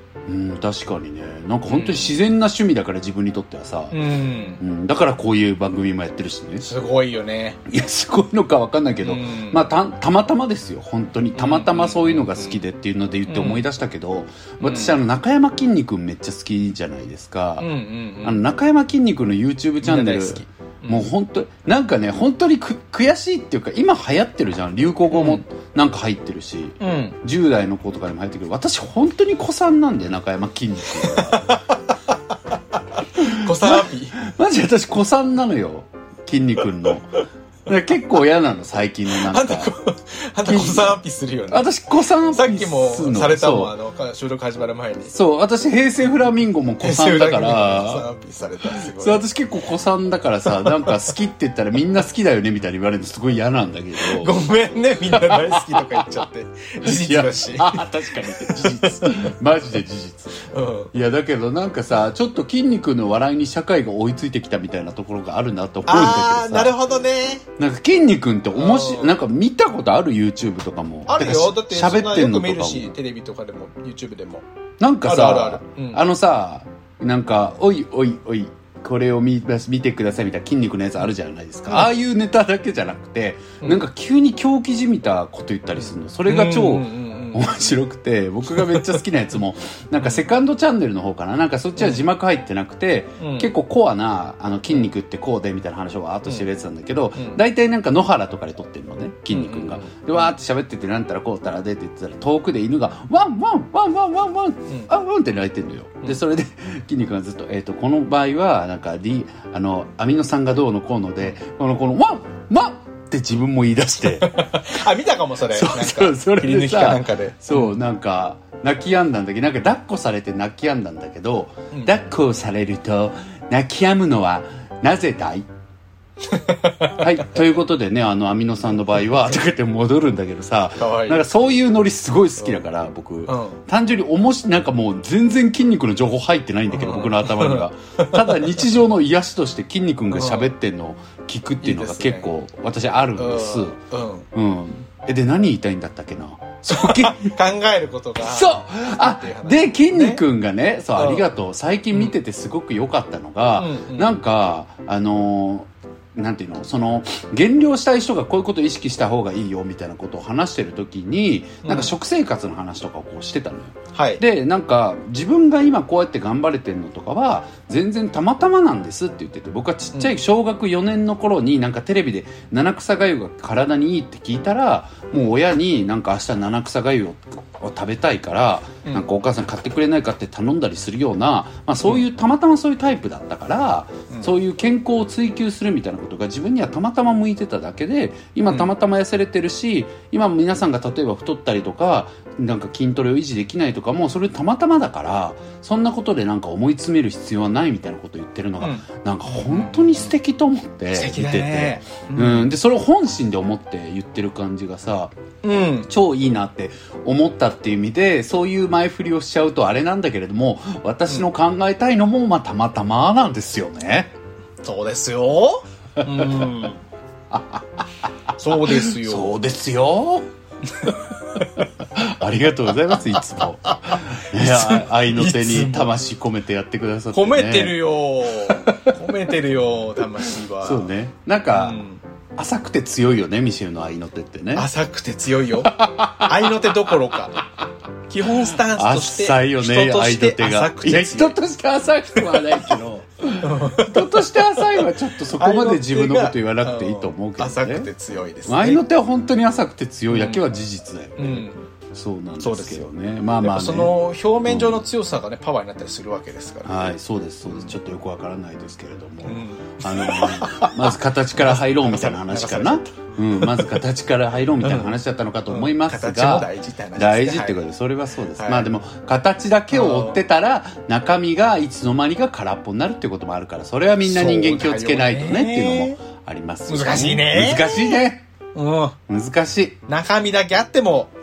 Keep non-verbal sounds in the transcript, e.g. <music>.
うん、確かにねなんか本当に自然な趣味だから自分にとってはさ、ううんんだからこういう番組もやってるしねすごいよねいやすごいのか分かんないけど、うんまあ、たたまたまですよ本当にたまたまそういうのが好きでっていうので言って思い出したけど、私あの中山きんに君めっちゃ好きじゃないですか、うんうんあの中山きんに君の YouTube チャンネルみんな大好きうんもう本当なんかね本当にく悔しいっていうか今流行ってるじゃん流行語うもんなんか入ってるし、うんうん10代の子とかにも入ってくる私本当に子さんなんで中山きんに君 <laughs> コサラピマジ私子さんなのよきんに君の。だから結構嫌なの最近のなんあんかたこ <laughs> あんたコサラピするよね私子さんさっきもすんのされたそうもんあの収録始まる前にそう、私、平成フラミンゴも子さんだかコサら、ラピされたすごいそう、私結構子さんだから <laughs> さ、なんか好きって言ったらみんな好きだよねみたいに言われるのすごい嫌なんだけど。ごめんねみんな大好きとか言っちゃって事実だしいやあー確かに。事実。マジで事実。うんいや、だけどなんかさ、ちょっと筋肉の笑いに社会が追いついてきたみたいなところがあるなと思うんだあけーどさ。なるほどねなんか筋肉って面白うい、んなんか見たことある ?YouTube とかも。あるてよかだってそん喋なってよんのくとか見るも。しテレビとかでも YouTube でもなんかさ、ああるあるあるうんのさ、なんか、おいおいおい、これを見ます見てくださいみたいな筋肉のやつあるじゃないですか。うんああいうネタだけじゃなくて、うんなんか急に狂気じみたこと言ったりするの。それがうん超うんうん面白くて、僕がめっちゃ好きなやつも、なんかセカンドチャンネルの方かな。なんかそっちは字幕入ってなくて、うん結構コアな、あの筋肉ってこうでみたいな話をわーっとしてるやつなんだけどうん、大体、なんか野原とかで撮ってるのね、筋肉が。うんで、わーって喋ってて、なんたらこうたらでって言ってたら、遠くで犬が、ワンワンワンワンワンワンうんあうんって泣いてんのようんでそれで筋肉がずっと,、えー、とこの場合はなんか、D、あのアミノ酸がどうのこうのでこのこのワンワンって自分も言い出してあ見たかもそれ <laughs> そうそうそなんかれ切り抜できかなさんかでそうなんか泣き止んだんだけどなんか抱っこされて泣き止んだんだけど、うん <laughs> 抱っこをされると泣き止むのはなぜだいはい、ということでね、あの、アミノ酸の場合は、とか言って戻るんだけどさ、かわいいなんかそういうノリすごい好きだから、僕、ん単純におもし、なんかもう全然筋肉の情報入ってないんだけど、僕の頭には。ただ日常の癒しとして筋肉が喋ってんのを聞くっていうのが結構、私あるんです。うんうんうん。え、で、何言いたいんだったっけな。そう、 <laughs> き考えることがそうあっていう話で、きんに君がね、そう、うんありがとう。最近見ててすごく良かったのが、うんうんなんか、あのーなんていうのその減量したい人がこういうことを意識した方がいいよみたいなことを話してる時になんうんか食生活の話とかをこうしてたのよ、はいでなんか自分が今こうやって頑張れてるのとかは全然たまたまなんですって言ってて僕はちっちゃい小学4年の頃になんかテレビで七草がゆが体にいいって聞いたらもう親になんか明日七草がゆを食べたいからうんなんかお母さん買ってくれないかって頼んだりするような、まあ、そういうたまたまそういうタイプだったから、うんそういう健康を追求するみたいなことが自分にはたまたま向いてただけで今たまたま痩せれてるし、今皆さんが例えば太ったりとかなんか筋トレを維持できないとかもそれたまたまだからそんなことでなんか思い詰める必要はないみたいなこと言ってるのが、うんなんか本当に素敵と思って素敵見だてて、ねうん、でそれを本心で思って言ってる感じがさうん超いいなって思ったっていう意味でそういう前振りをしちゃうとあれなんだけれども私の考えたいのもまあたまたまなんですよね。そうですようんそうですよそうです <laughs> よ。ありがとうございます、いつも。いや、愛の手いつにも魂込めてやってくださって、褒ね。めてるよ褒めてるよ魂はそうね。なんか、うん浅くて強いよね、ミシェルの愛の手ってね。浅くて強いよ愛の手どころか基本スタンスとして浅いよね、人と愛しのて手が浅。くいや、て人強いとして浅くはないけ <laughs> ど。人として浅いはちょっとそこまで自分のこと言わなくていいと思うけどね。浅くて強いですね愛の手は本当に浅くて強いだけは事実だよね。うんそうなんそうでですすけよどね。まあやまっあ、ぱね。その表面上の強さがねパワーになったりするわけですからはい、そうです、そうです。ちょっとよくわからないですけれども。んあの、まず形から入ろうみたいな話かな。うん、まず形から入ろうみたいな話だったのかと思います形もが大、事って話ですね大事ってことで、はそれはそうです。はいまあでも、形だけを追ってたら、中身がいつの間にか空っぽになるってこともあるから、それはみんな人間気をつけないとねそうっだてよねいうのもありますよ難しいね難しいね。難しい。いうん中身だけあっても